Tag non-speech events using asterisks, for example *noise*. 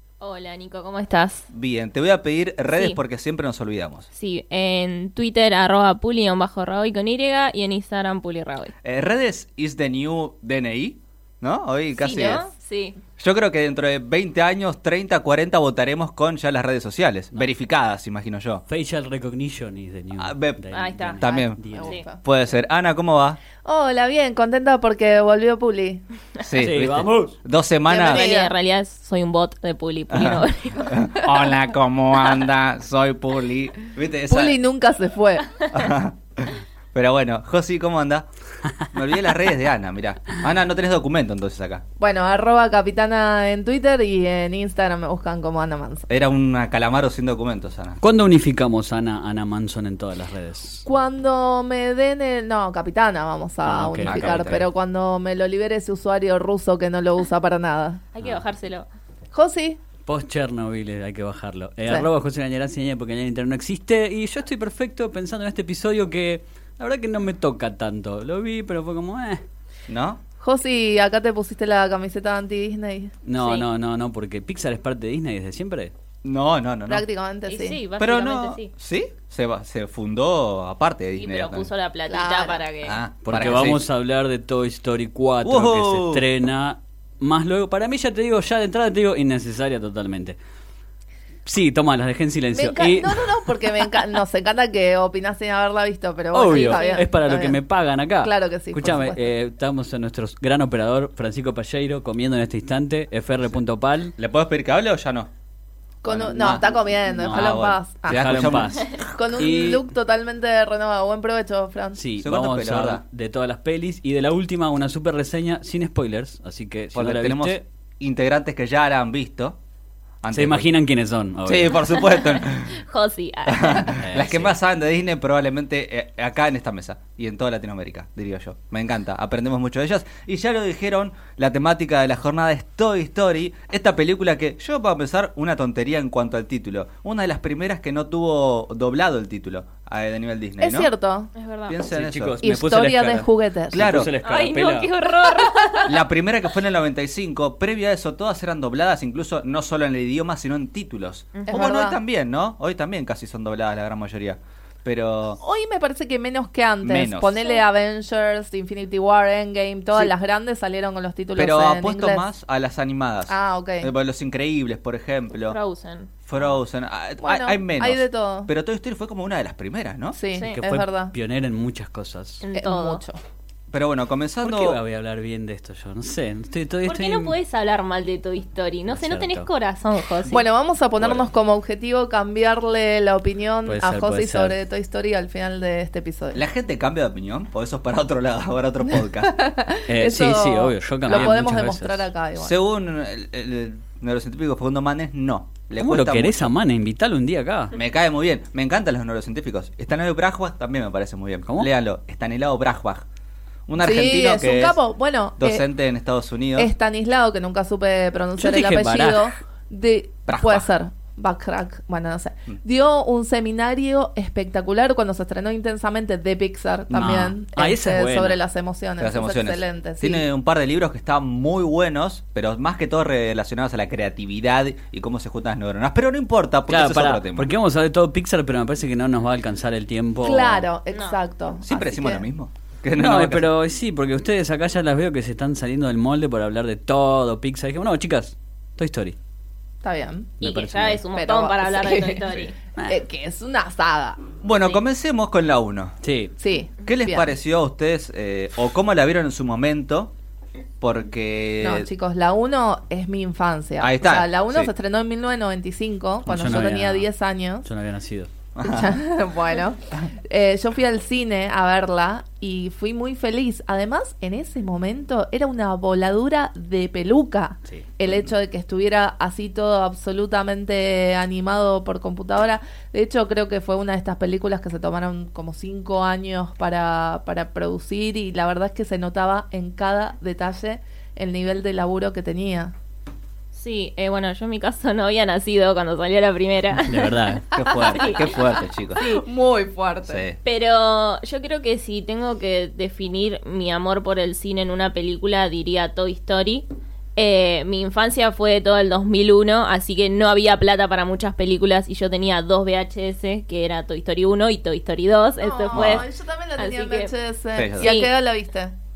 Hola Nico, ¿cómo estás? Bien, te voy a pedir redes Sí. porque siempre nos olvidamos. Sí, en Twitter arroba puli bajo raoy con Y y en Instagram puli raoy. Eh, redes is the new DNI, ¿no? Hoy casi sí, es. ¿no? Sí. Yo creo que dentro de 20 años, 30, 40 votaremos con ya las redes sociales, verificadas, imagino yo. Facial recognition is the new. Ah, ve- the- Ahí está. the- También. the- Me the- gusta. Puede ser. Ana, ¿cómo va? Hola, bien, contenta porque volvió Puli. Sí, ¿viste? vamos. Dos En semanas. Bienvenida. realidad, en realidad soy un bot de puli, puli no. *laughs* Hola, ¿cómo anda? Soy Puli. ¿Viste? Esa- Puli nunca se *laughs* fue. *laughs* Pero bueno, Josi, ¿cómo anda? Me olvidé las redes de Ana, mirá. Ana, no tenés documento entonces acá. Bueno, arroba capitana en Twitter y en Instagram me buscan como Ana Manso. Era una calamaro sin documentos, Ana. ¿Cuándo unificamos a Ana, Ana Manson en todas las redes? Cuando me den el... No, capitana vamos a Ah, ok. Ah, unificar, capitana. pero cuando me lo libere ese usuario ruso que no lo usa para nada. *laughs* Hay que bajárselo. Josi, Post Chernobyl eh, hay que bajarlo. Eh, Sí. Arroba José Gañarán, señal porque el internet no existe. Y yo estoy perfecto pensando en este episodio que la verdad que no me toca tanto. Lo vi, pero fue como, eh. ¿No? Josi, acá te pusiste la camiseta anti-Disney. No, Sí. no, no, no, porque Pixar es parte de Disney desde siempre. No, no, no. no. Prácticamente Y sí. sí, básicamente Pero no. sí. ¿Sí? Se, va- se fundó aparte de Y Disney. pero puso la platita Claro. para que... Ah, para Porque que vamos sí. a hablar de Toy Story 4 Wow. que se estrena más luego. Para mí ya te digo, ya de entrada te digo, innecesaria totalmente. Sí, toma, las dejé en Me silencio. enca- Y- No, no, no, porque me *laughs* enca- nos encanta que opinás sin haberla visto, pero bueno, Obvio, está bien, es para está lo que bien. me pagan acá. Claro que sí, por Escúchame, supuesto. eh, estamos en nuestro gran operador Francisco Palleiro comiendo en este instante, fr.pal. ¿Le puedo pedir que hable o ya no? Con un- Bueno, no, no, está comiendo, no, déjalo Ah, en bueno. paz. Ah. Se da- Déjalo en *laughs* escuchamos. paz. Con un Y- look totalmente renovado. Buen provecho, Fran. Sí, Son vamos cuatro pelis, a la verdad. de todas las pelis y de la última una super reseña sin spoilers, así que si Porque no la tenemos viste, integrantes que ya la han visto. Antes se de- imaginan quiénes son. obvio. Sí, por *laughs* supuesto. *laughs* Josi. *laughs* ah. Las que Eh, sí. más saben de Disney probablemente eh, acá en esta mesa y en toda Latinoamérica, diría yo. Me encanta, aprendemos mucho de ellas. Y ya lo dijeron, la temática de la jornada es Toy Story, esta película que yo para empezar una tontería en cuanto al título. Una de las primeras que no tuvo doblado el título eh, de nivel Disney. es ¿no? cierto. es verdad. Piensen Sí, en eso. chicos. Me puse la Historia de escala. juguetes. Claro. Me puse la Ay, no, escarapela. qué horror. La primera que fue en el 95, previo a eso todas eran dobladas, incluso no solo en el idioma, sino en títulos. Es Como bueno, hoy verdad. también, ¿no? Hoy también casi son dobladas la gran mayoría. Pero Hoy me parece que menos que antes. Menos. Ponele Avengers, Infinity War, Endgame, todas Sí. las grandes salieron con los títulos pero en apuesto inglés. más a las animadas. Ah, ok. Eh, Los Increíbles, por ejemplo. Frozen. Frozen. Ah, hay- Bueno, hay, menos. hay de todo. Pero Toy Story fue como una de las primeras, ¿no? Sí, Sí. que es fue verdad. pionera en muchas cosas. En Es todo. mucho. Pero bueno, ¿Por comenzando... qué voy a hablar bien de esto yo? No sé, estoy, todavía ¿Por qué estoy no podés hablar mal de Toy Story? No Es sé, no tenés cierto. corazón, Josi. Bueno, vamos a ponernos Bueno. como objetivo cambiarle la opinión Puede a ser, puede Josi ser. sobre Toy Story al final de este episodio. ¿La gente cambia de opinión? O eso es para otro lado, *laughs* para *laughs* otro podcast. Eh, Eso sí, sí, obvio, yo cambié Lo podemos muchas demostrar veces. acá igual. Según el, el neurocientífico Facundo Manes, no. Le ¿Cómo lo cuesta querés mucho. a Mana? Invítalo un día acá. Me cae muy bien. Me encantan los neurocientíficos. Stanelio Brajbach también me parece muy bien. ¿Cómo? Léalo. Estanislao Brajbach. Un Sí, argentino es que un capo. eh, Bueno, docente en Estados Unidos. Estanislao, que nunca supe pronunciar Yo el dije apellido, Baraj. de, Braj, puede Braj. ser, Backrack, bueno, no sé, Mm. dio un seminario espectacular cuando se estrenó intensamente de Pixar Ah. también, este, Ah, esa es buena. sobre las emociones, de las es emociones. excelente, sí. Tiene un par de libros que están muy buenos, pero más que todo relacionados a la creatividad y cómo se juntan las neuronas. Pero no importa, porque Claro, ese pará, es otro tema. porque vamos a ver todo Pixar, pero me parece que no nos va a alcanzar el tiempo. Claro, exacto. Siempre Así decimos que- lo mismo. Que *laughs* No, no- pero sí, porque ustedes acá ya las veo que se están saliendo del molde por hablar de todo Pixar. Dije, no, chicas, Toy Story. Está bien. me y que parece ya bien. es un Pero- montón para hablar de sí. *laughs* Toy Story. Ah. Eh, que es una saga. Bueno, comencemos con la 1. Sí. Sí. ¿Qué les bien. pareció a ustedes eh, o cómo la vieron en su momento? Porque... No, chicos, la 1 es mi infancia. Eh, Ahí está, O sea, la 1 sí. se estrenó en 1995, cuando Yo yo, no había- tenía 10 años. Yo no había nacido. Ah. *laughs* bueno, eh, yo fui al cine a verla y fui muy feliz. Además, en ese momento era una voladura de peluca. Sí. El hecho de que estuviera así todo absolutamente animado por computadora. De hecho, creo que fue una de estas películas que se tomaron como cinco años para, para producir y la verdad es que se notaba en cada detalle el nivel de laburo que tenía. Sí, eh, bueno, yo en mi caso *laughs* no había nacido cuando salió la primera. De verdad. ¿eh? *laughs* Qué fuerte, qué fuerte, chicos. Muy fuerte. Sí. Pero yo creo que si tengo que definir mi amor por el cine en una película, diría Toy Story. Eh, mi infancia fue todo el 2001, así que no había plata para muchas películas y yo tenía dos VHS, que era Toy Story 1 y Toy Story 2. Este Esto fue... Ay, yo también la tenía en así que- VHS. Sí, ¿Y a sí. qué edad la viste?